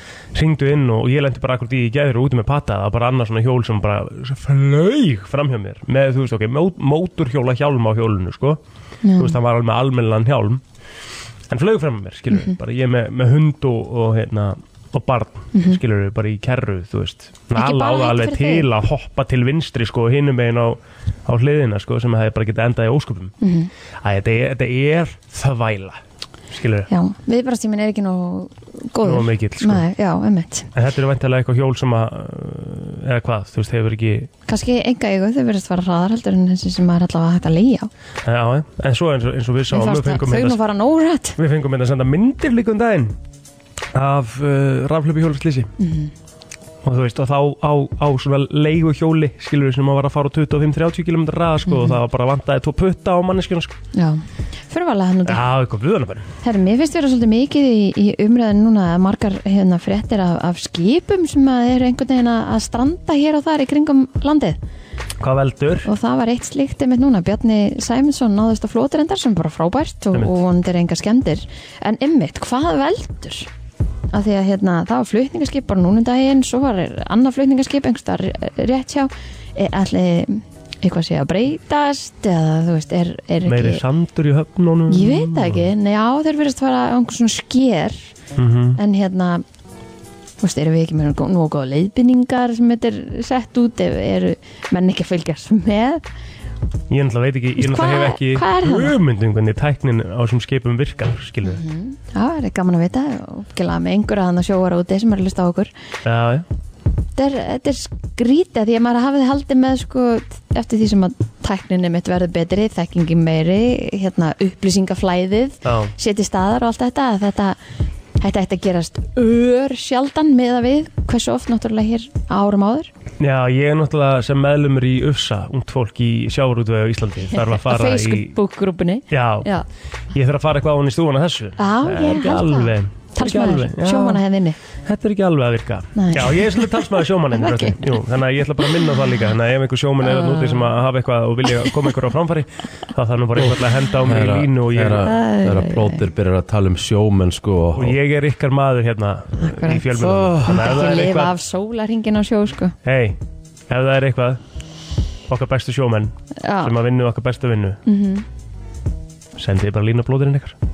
syngdu inn og, og ég lendi bara akkur í gæður og úti með patta það var bara annað svona hjól sem bara flög fram hjá mér með þú veist ok, móturhjóla hjálm á hjólinu sko þú veist það var alveg almennilegan hjálm en flög fram hjá mér, skilur Mhm. við bara ég með, með hund og, og hérna og barn, mm skilur við, bara í kerru þú veist, Mhm. Ekki bara nála á það hægt alveg fyrir þig. til að hoppa til vinstri sko hinum megin á, á hliðina sko sem hefði bara getið endað í ósköpum Mhm. Æ, þetta er, þetta er þvæla skilur Já, viðbrastíminn er ekki nóg góður Nógu mikill, sko. Nei, Já, emmett en þetta eru vantilega eitthvað hjól sem að uh, eða hvað, þú veist, hefur ekki Kanski enga eigu þau verðist fara hraðar heldur en þessi sem maður er allavega hægt að leiða á já, já, eh, en svo eins og, eins og við Mér sáum við fannst fengum, það- Þau nú hérna, fara nórætt við fengum hérna að senda myndir líka um daginn af uh, raflöpu hjólaslýsi Mhm. og þú veist, og þá á, á svona leigu hjóli, skilur við, sem að var að fara á 25-30 km ræða, sko, Mhm. og það var bara vantaði tvo putta á manneskjuna, sko Já, fyrirvalega hann út í já, eitthvað blöðan bara Herri, mér finnst vera svolítið mikið í, í umræðin núna að margar hérna fréttir af, af skipum sem að eru einhvern veginn að að stranda hér og þar í kringum landið hvað veldur? og það var eitt slíkt einmitt núna Bjarni Sæminsson náðist á flótirendar sem er bara frábært og, Einmitt. og vonandi er enga skemmdir en einmitt, hvað veldur? Af því að hérna, það var flutningaskip bara núna um daginn, svo var annað flutningaskip einhversta rétt hjá e, allir eitthvað sé að breytast eða þú veist, er, er meiri ekki sandur í höfnunum Ég veit það ekki, nei já þeir verðist að fara á einhvern svona sker Mhm. en hérna þú veist, erum við ekki með nógu nógu góða leiðbynningar sem þetta er sett út ef eru menn ekki að fylgjast með Ég náttúrulega veit ekki, ég Veist, náttúrulega hef hvað- ekki hvað er það? hugmyndum hvernig tæknin á þessum skipum virkar, skilur við. Já, það er gaman að vita og gila með einhverja þannig að sjóar úti sem er að hlusta á okkur Já, já. Þetta er, þetta er skrítið því að maður hafið haldið með sko, eftir því sem að tækninni mitt verður betri þekkingin meiri, hérna upplýsingaflæðið Já. setja staðar og allt þetta að þetta Þetta ætti að gerast ör sjaldan með að við hversu oft náttúrulega hér árum áður Já, ég er náttúrulega sem meðlumur í UFSA, ungt fólk í sjávarútvegi á Íslandi, þarf á að fara í... Facebook-grúpunni Já, Já, ég þarf að fara eitthvað á hann í stúfana þessu. Já, ég held ekki það. alveg- þetta er ekki talsmaður, alveg- já, sjómanna hérna hefðinni Þetta er ekki alveg að virka. Nei. Já, ég er svolítið talsmaður sjómaninn, Ok. Jú, þannig að ég ætla bara að minna á það líka. Þannig að ef einhver sjómann er nútið sem að hafa eitthvað og vilja koma einhver á framfæri, þá þarf nú bara einhvern að henda á mig í línu og Það ég... er að- það er að blóðir byrjar að tala um sjómenn sko og- Og ég er ykkar maður hérna í Akkurat. fjölmjörnum. Það er ekki að lifa af sólarhingin á sjó sko Hei, ef það er eitthvað okkar bestu sjómenn Já, Mhm. sem að vinnu okkar bestu vinnu sendið bara lína blóðurinn ykkar